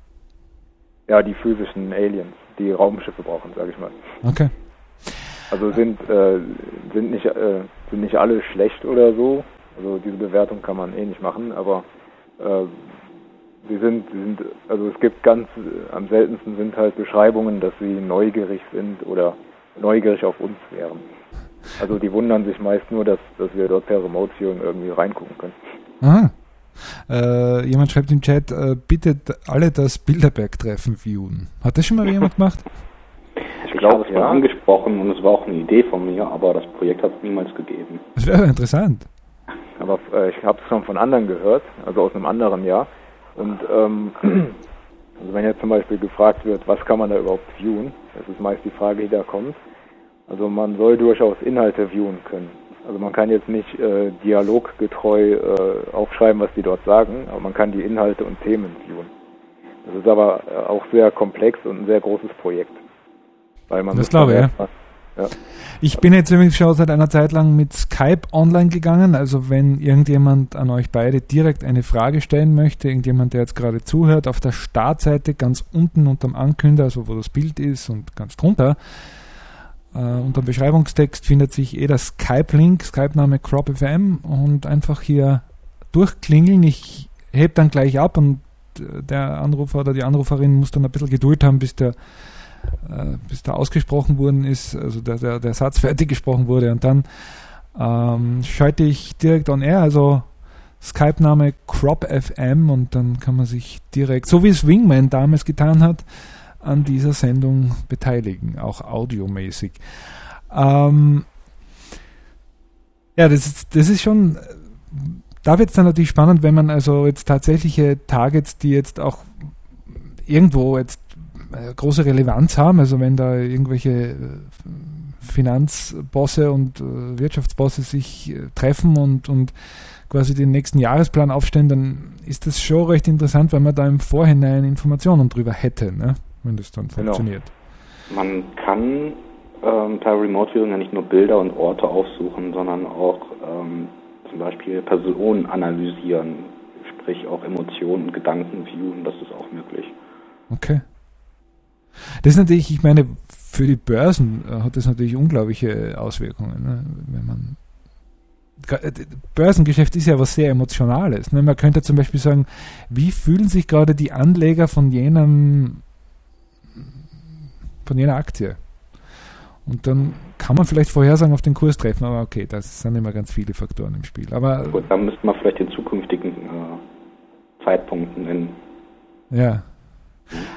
Ja, die physischen Aliens, die Raumschiffe brauchen, sage ich mal. Okay. Also sind, äh, sind, nicht, äh, sind nicht alle schlecht oder so. Also diese Bewertung kann man eh nicht machen, aber äh, sie sind, sie sind, also es gibt ganz, am seltensten sind halt Beschreibungen, dass sie neugierig sind oder neugierig auf uns wären. Also die wundern sich meist nur, dass, dass wir dort per Remote Viewing irgendwie reingucken können. Aha. Äh, jemand schreibt im Chat, äh, bitte alle das Bilderberg-Treffen viewen. Hat das schon mal jemand gemacht? Ich glaube, es war angesprochen und es war auch eine Idee von mir, aber das Projekt hat es niemals gegeben. Das wäre interessant. Aber äh, ich habe es schon von anderen gehört, also aus einem anderen Jahr. Und ähm, also wenn jetzt zum Beispiel gefragt wird, was kann man da überhaupt viewen, das ist meist die Frage, die da kommt. Also man soll durchaus Inhalte viewen können. Also man kann jetzt nicht äh, dialoggetreu äh, aufschreiben, was die dort sagen, aber man kann die Inhalte und Themen viewen. Das ist aber äh, auch sehr komplex und ein sehr großes Projekt. Weil man das glaube ich, ja. ja. Ich bin jetzt übrigens schon seit einer Zeit lang mit Skype online gegangen. Also wenn irgendjemand an euch beide direkt eine Frage stellen möchte, irgendjemand, der jetzt gerade zuhört, auf der Startseite ganz unten unterm Ankünder, also wo das Bild ist und ganz drunter, äh, unter dem Beschreibungstext findet sich eh das Skype-Link, Skype-Name CropFM und einfach hier durchklingeln. Ich heb dann gleich ab und der Anrufer oder die Anruferin muss dann ein bisschen Geduld haben, bis der, äh, bis der ausgesprochen worden ist, also der, der, der Satz fertig gesprochen wurde und dann ähm, schalte ich direkt on air, also Skype-Name CropFM und dann kann man sich direkt, so wie es Wingman damals getan hat, an dieser Sendung beteiligen, auch audiomäßig. Ähm, ja, das ist, das ist schon da wird es dann natürlich spannend, wenn man also jetzt tatsächliche Targets, die jetzt auch irgendwo jetzt große Relevanz haben, also wenn da irgendwelche äh, Finanzbosse und äh, Wirtschaftsbosse sich treffen und, und quasi den nächsten Jahresplan aufstellen, dann ist das schon recht interessant, weil man da im Vorhinein Informationen drüber hätte, ne? wenn das dann genau. funktioniert. Man kann ähm, per Remote Viewing ja nicht nur Bilder und Orte aufsuchen, sondern auch ähm, zum Beispiel Personen analysieren, sprich auch Emotionen und Gedanken viewen, das ist auch möglich. Okay. Das ist natürlich, ich meine, für die Börsen äh, hat das natürlich unglaubliche Auswirkungen, ne? wenn man äh, Börsengeschäft ist ja was sehr Emotionales. Ne? Man könnte zum Beispiel sagen, wie fühlen sich gerade die Anleger von jenem, von jener Aktie? Und dann kann man vielleicht Vorhersagen auf den Kurs treffen, aber okay, das sind immer ganz viele Faktoren im Spiel. Aber Gut, dann müsste man vielleicht den zukünftigen äh, Zeitpunkten nennen. Ja.